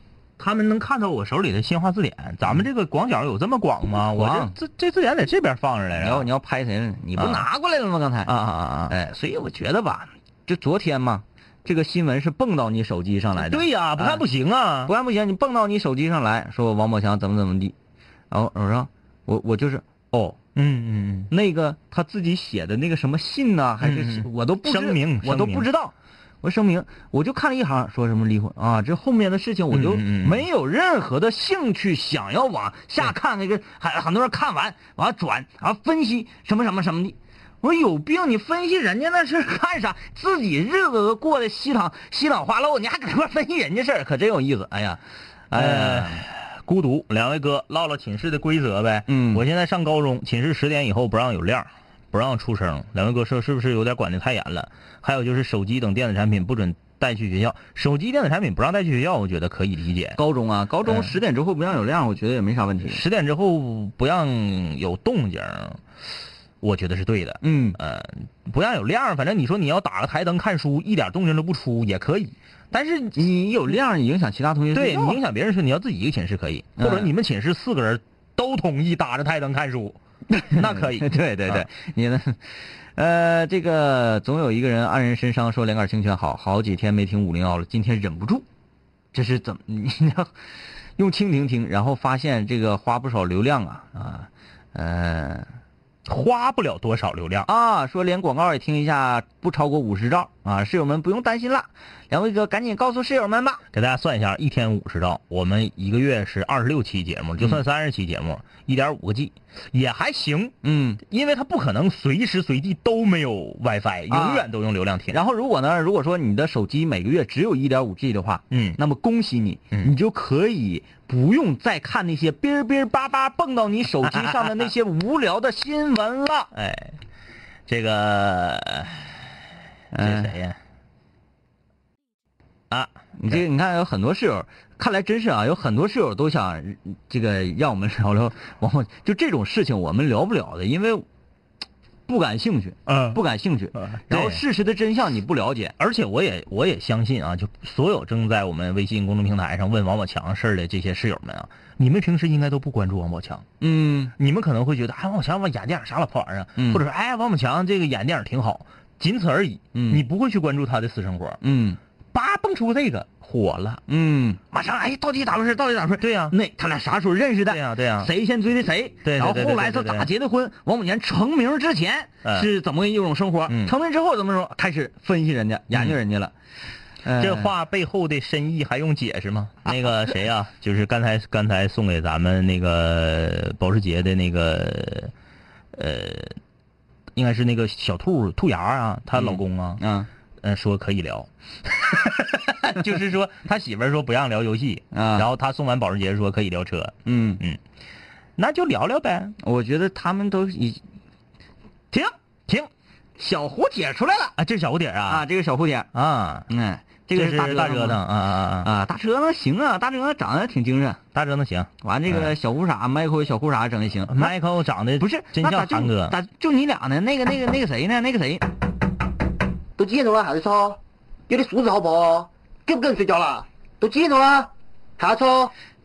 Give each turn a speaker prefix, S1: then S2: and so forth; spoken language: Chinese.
S1: 他们能看到我手里的新华字典，咱们这个广角有这么广吗？我
S2: 嗯广
S1: 这这这字典在这边放着来
S2: 然后
S1: 着
S2: 你。要拍谁呢？你不
S1: 啊
S2: 拿过来了吗？刚才
S1: 啊啊啊啊！
S2: 哎，所以我觉得吧，就昨天嘛，这个新闻是蹦到你手机上来的。嗯
S1: 对呀、不看不行啊！
S2: 不干不行，你蹦到你手机上来说王宝强怎么怎么地，然后我说我我就是哦，
S1: 嗯嗯
S2: 那个他自己写的那个什么信呐、还是
S1: 嗯嗯
S2: 我都不知
S1: 声明
S2: 我都
S1: 声明
S2: 不知道。我声明，我就看了一行，说什么离婚啊，这后面的事情我就
S1: 嗯嗯嗯
S2: 没有任何的兴趣想要往下看。那个很很多人看完完了转啊分析什么什么什么的，我说有病，你分析人家那事儿干啥？自己日子都过得稀淌稀淌花落，你还搁这块儿分析人家事儿，可真有意思。哎呀，哎呀，
S1: 嗯，孤独。两位哥唠唠寝室的规则呗。
S2: 嗯
S1: 我现在上高中，寝室十点以后不让有亮，不让出声。两位哥说是不是有点管得太严了？还有就是手机等电子产品不准带去学校，手机电子产品不让带去学校，我觉得可以理解。
S2: 高中啊，高中
S1: 嗯
S2: 十点之后不让有亮，我觉得也没啥问题。
S1: 十点之后不让有动静，我觉得是对的。
S2: 嗯，
S1: 呃，不让有亮，反正你说你要打个台灯看书，一点动静都不出也可以。但是
S2: 你有亮影响其他同学睡
S1: 对
S2: 觉
S1: 你影响别人睡，你要自己一个寝室可以，
S2: 嗯
S1: 或者你们寝室四个人都同意打着台灯看 书，那可以。
S2: 对对对
S1: 啊，
S2: 你呢？呃，这个总有一个人黯然神伤，说连杆清泉好，好几天没听五零幺了，今天忍不住，这是怎么？ 你要用蜻蜓听，然后发现这个花不少流量啊啊，呃
S1: 花不了多少流量。
S2: 啊，说连广告也听一下，不超过五十兆啊，室友们不用担心了，两位哥赶紧告诉室友们吧。
S1: 给大家算一下，一天五十兆，我们一个月是二十六期节目，就算三十期节目，一点五个 G 也还行，
S2: 嗯，
S1: 因为它不可能随时随地都没有 WiFi，
S2: 啊
S1: 永远都用流量听。
S2: 然后如果呢，如果说你的手机每个月只有一点五 G 的话，
S1: 嗯
S2: 那么恭喜你，
S1: 嗯
S2: 你就可以不用再看那些哔儿哔儿叭叭蹦到你手机上的那些无聊的新闻了。
S1: 哎，这个这
S2: 嗯
S1: 谁呀？啊，
S2: 你这个你看有很多室友，看来真是啊，有很多室友都想嗯这个让我们聊聊王后，就这种事情我们聊不了的，因为不感兴趣，
S1: 嗯
S2: 不感兴趣
S1: 嗯。
S2: 然后
S1: 对
S2: 事实的真相你不了解，
S1: 而且我也我也相信啊，就所有正在我们微信公众平台上问王宝强事儿的这些室友们啊，你们平时应该都不关注王宝强，
S2: 嗯，
S1: 你们可能会觉得，哎，王宝强演电影啥老破玩意儿啊，
S2: 嗯
S1: 或者说，哎，王宝强这个演电影挺好，仅此而已。
S2: 嗯
S1: 你不会去关注他的私生活，
S2: 嗯
S1: 叭蹦出这个火了，
S2: 嗯，
S1: 马上哎，到底咋回事？到底咋回事？对呀、
S2: 那他俩啥时候认识的？
S1: 对呀、对呀、
S2: 谁先追的谁，
S1: 对对
S2: 然后
S1: 对对
S2: 后来
S1: 对
S2: 他
S1: 对对
S2: 咋结的婚？王宝强成名之前
S1: 嗯
S2: 是怎么一种生活？
S1: 嗯
S2: 成名之后怎么说？开始分析人家，研究人家了。呃
S1: 这话背后的深意还用解释吗？那个谁呀、就是刚才刚才送给咱们那个保时捷的那个，呃，应该是那个小兔兔牙啊，她老公啊，
S2: 啊
S1: 嗯、说可以聊，就是说他媳妇儿说不让聊游戏，
S2: 啊
S1: 然后他送完保时捷说可以聊车，
S2: 嗯，
S1: 那就聊聊呗。
S2: 我觉得他们都已停
S1: 停
S2: 小胡姐出来了
S1: 啊，这是小蝴蝶
S2: 啊，
S1: 啊
S2: 这个小胡姐，
S1: 啊，
S2: 嗯，这
S1: 这
S2: 个
S1: 是
S2: 大
S1: 大折腾
S2: 吗
S1: 啊啊啊啊，
S2: 啊，大折腾行啊，大折腾长得挺精神。
S1: 大折腾行
S2: 完这
S1: 哎
S2: 个小裤衩，Michael 小裤衩整的行，
S1: 啊，Michael 长得
S2: 不是，
S1: 真
S2: 那
S1: 像
S2: 咋就
S1: 韩哥，
S2: 咋就你俩呢？那个那个那个谁呢？那个谁？
S3: 都几点钟了还在吵？有点素质好不好？跟不跟人睡觉了？都几点钟了还在吵？